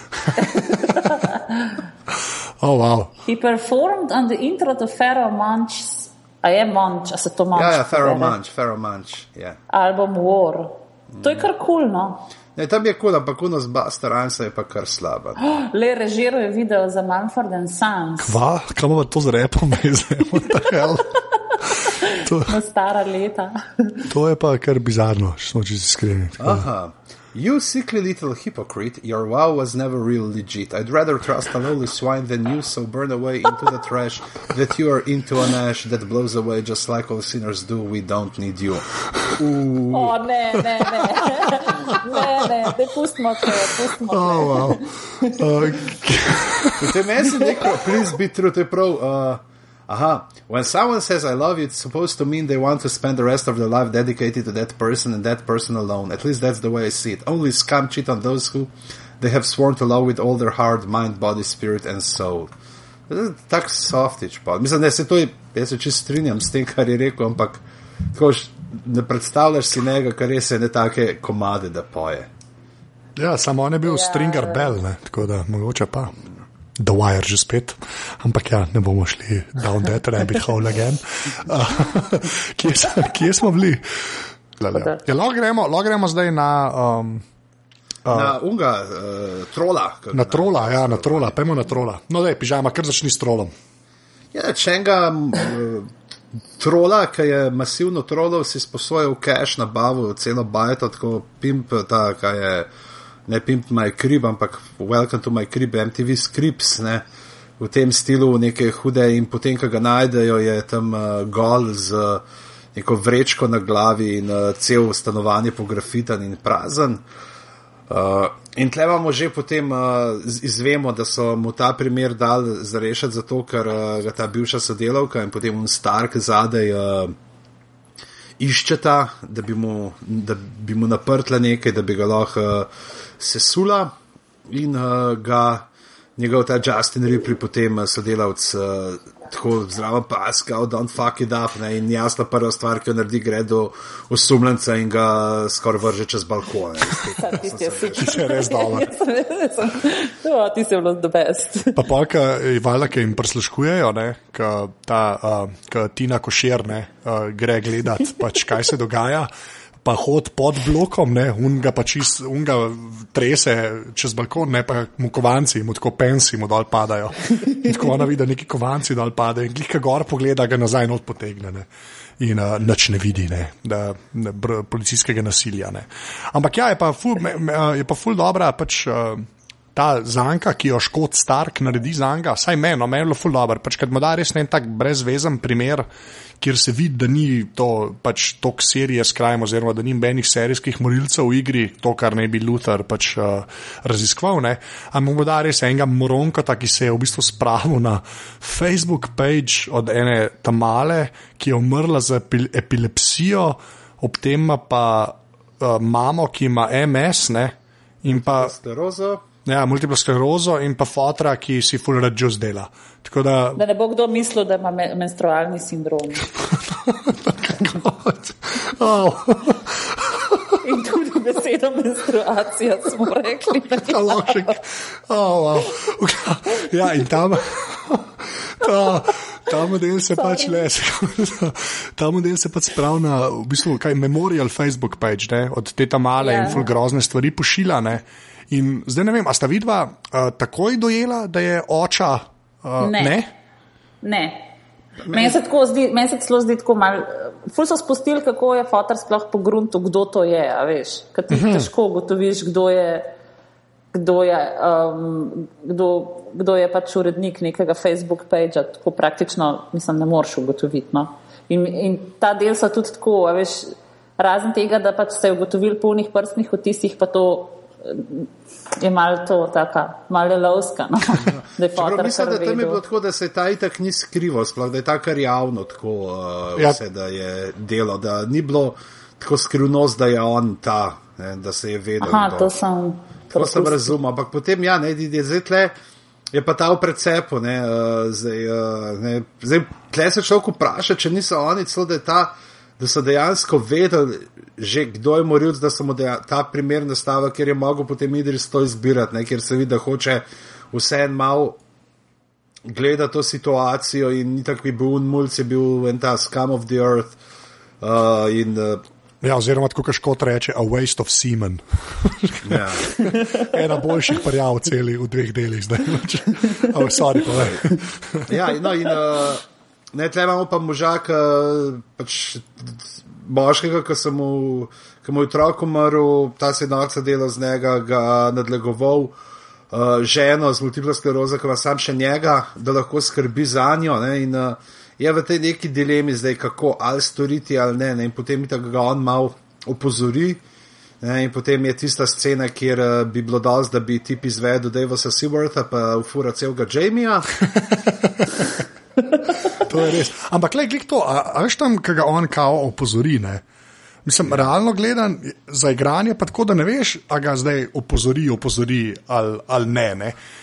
Oh, wow. He performed on the intro to Pharaoh Munch, a je Munch, a se to Munch. Ja, ja, Pharaoh? Munch, Pharaoh Munch. Ja. Album War. To je kar kul, cool, no. Ne, tam je kul, ampak kuno z Rhymesa je pa kar slaba. Le režiral je video za Manfred and Sons, Kva, kam ima to z repom, zdaj, what the hell? To, na stara leta. to je pa kar bizarno, če smo čisto iskreni. da. Aha. You sickly little hypocrite, your wow was never real legit. I'd rather trust a lowly swine than you, so burn away into the trash that you are into an ash that blows away just like all sinners do. We don't need you. O, ne, ne, ne. Ne, ne, ne, pustimo te, pustimo te. Oh, wow. Uh, Potem meni se neko, please be true, to je prav. Uh, aha, when someone says I love you, it's supposed to mean they want to spend the rest of their life dedicated to that person and that person alone. At least that's the way I see it. Only scum cheat on those who they have sworn to love with all their heart, mind, body, spirit and soul. Tak softič pa. Mislim, da se to je, jaz se čisto strinjam s tem, kar je rekel, ampak tako ne predstavljaš si njega, kar res je ne take komade, da poje. ja, samo on je bil Stringer Bell, ne, tako da mogoče pa. The Wire že spet, ampak ja, ne bomo šli down that rabbit hole again. Uh, kje, kje smo bili? Lele. Ja, lahko gremo, lahko gremo zdaj na, um, Na unga, uh, trola. na trola, ja, na trola, pojmo na trola. No, da je pižama, kar začni s trolom. Ja, če enega uh, trola, ki je masivno trolov, si sposojal cache, nabavil celo bajto, tako pimp, ta, kaj je, ne pimp my crib, ampak welcome to my crib, MTV scripts, ne, v tem stilu neke hude in potem, ko ga najdejo, je tam uh, gol z uh, neko vrečko na glavi in uh, cel stanovanje pografitan in prazen. Uh, in tle imamo že potem uh, izvemo, da so mu ta primer dal zarešiti zato, ker uh, ga ta bivša sodelavka in potem un Stark zadaj uh, iščeta, da bi mu, da bi mu naprtla nekaj, da bi ga lahko uh, sesula in uh, ga njegov ta Justin Ripley, potem uh, sodelavc, uh, tako zraven paska, don't fuck it up, ne, in jasna prva stvar, ki jo naredi, gre do osumljenca in ga skoraj vrže čez balkone. Tisti je super. Ti je res dober. Ja, ti si bil the best. Pa polka je valjda, ki jim prisluškujejo, ne, ka ta uh, ka Tina Košer ne, uh, gre gledat, pač, kaj se dogaja. Pa hod pod blokom, ne, unga pa čist, unga trese čez balkon, ne pa mu kovanci, mu tako pensi mu dol padajo. In tako ona vidi, da neki kovanci dol padajo in glika gor pogleda, ga nazaj not potegne. Ne. in uh, nič ne vidi, ne, da, ne, policijskega nasilja. Ne. Ampak ja, je pa ful, me, me, je pa ful dobra pač. Uh, Ta zanka, ki jo škot Stark naredi za njega, vsaj meni, no, meni je bilo ful dobro. Pač, kad mu da res en tak brezvezen primer, kjer se vidi, da ni to pač tok serije s krajem, oziroma da ni benih serijskih morilcev v igri, to, kar ne bi Luther pač uh, raziskoval. Ampak mu da res enega moronka, ki se je v bistvu spravil na Facebook page od ene tamale, ki je umrla za epil epilepsijo, ob tem pa uh, mamo, ki ima MS ne, in pa. Sterozo. Ja, multiplo sklerozo in pa fotra, ki si full radžus dela. Da, da ne bo kdo mislil, da ima me menstrualni sindrom. oh. in tudi besedo menstruacija smo rekli. oh, wow. ja, in tam. Ta, ta model se pač le, ta model se pač spravi na, v bistvu, kaj memorial Facebook page, ne, od te tam male yeah. in ja. ful grozne stvari pošilja, ne. In zdaj ne vem, a sta vidva uh, takoj dojela, da je oča? Uh, ne. ne? ne. Meni se zdi, meni se celo zdi tako malo. Ful so spustili, kako je fotor sploh po gruntu, kdo to je, a veš, kaj ti uh mhm. -huh. težko ugotoviš, kdo je. Kdo je, um, kdo, kdo je pač urednik nekega Facebook pagea, tako praktično, mislim, ne moreš ugotoviti. No? In, in ta del so tudi tako, veš, razen tega, da pač ste ugotovili polnih prstnih otisih, pa to je malo to, tako, malo lovska. No? Čeprav mislim, da tam je bilo tako, da se ta itak ni skrival, sploh da je tako javno tako, uh, ja. vse, da je delo, da ni bilo tako skrivnost, da je on ta, ne, da se je vedel. Aha, to sem. To sem razumel, ampak potem, ja, ne, je zdaj tle, je pa ta v precepu, ne, uh, zdaj, uh, ne, zdaj, tle se človek vpraša, če niso oni, celo da je ta da so dejansko vedeli, že kdo je moril, da so mu ta primer nastavili, ker je mogel potem Idris to izbirati, ne? ker se vidi, da hoče vse en mal gledati to situacijo in ni tako, bi bil unmulc, je bil en ta scum of the earth. Uh, in, uh, Ja, oziroma, kot škot reče, a waste of semen. ja. Ena boljših parjav v celi v dveh delih, zdaj. Ampak, sorry, pa ja, no, in. Uh, Ne, tle imamo pa možak, pač moškega, ki sem mu, ki mu je otrok umrl, ta se je noč delal z njega, ga nadlegoval, uh, ženo z multiplo sklerozo, ki ima sam še njega, da lahko skrbi za njo. Ne, in uh, je v tej neki dilemi zdaj, kako ali storiti ali ne. ne in potem mi ga on mal opozori. Ne, in potem je tista scena, kjer uh, bi bilo dosti, da bi tip izvedel Davisa Seawortha, pa ufura celega Jamija. to je res. Ampak, gledaj, to, a veš tam, kaj ga on kao opozori. Ne? Mislim, realno gledano, za igranje pa tako, da ne veš, a ga zdaj opozori, opozori ali, ali ne. ne?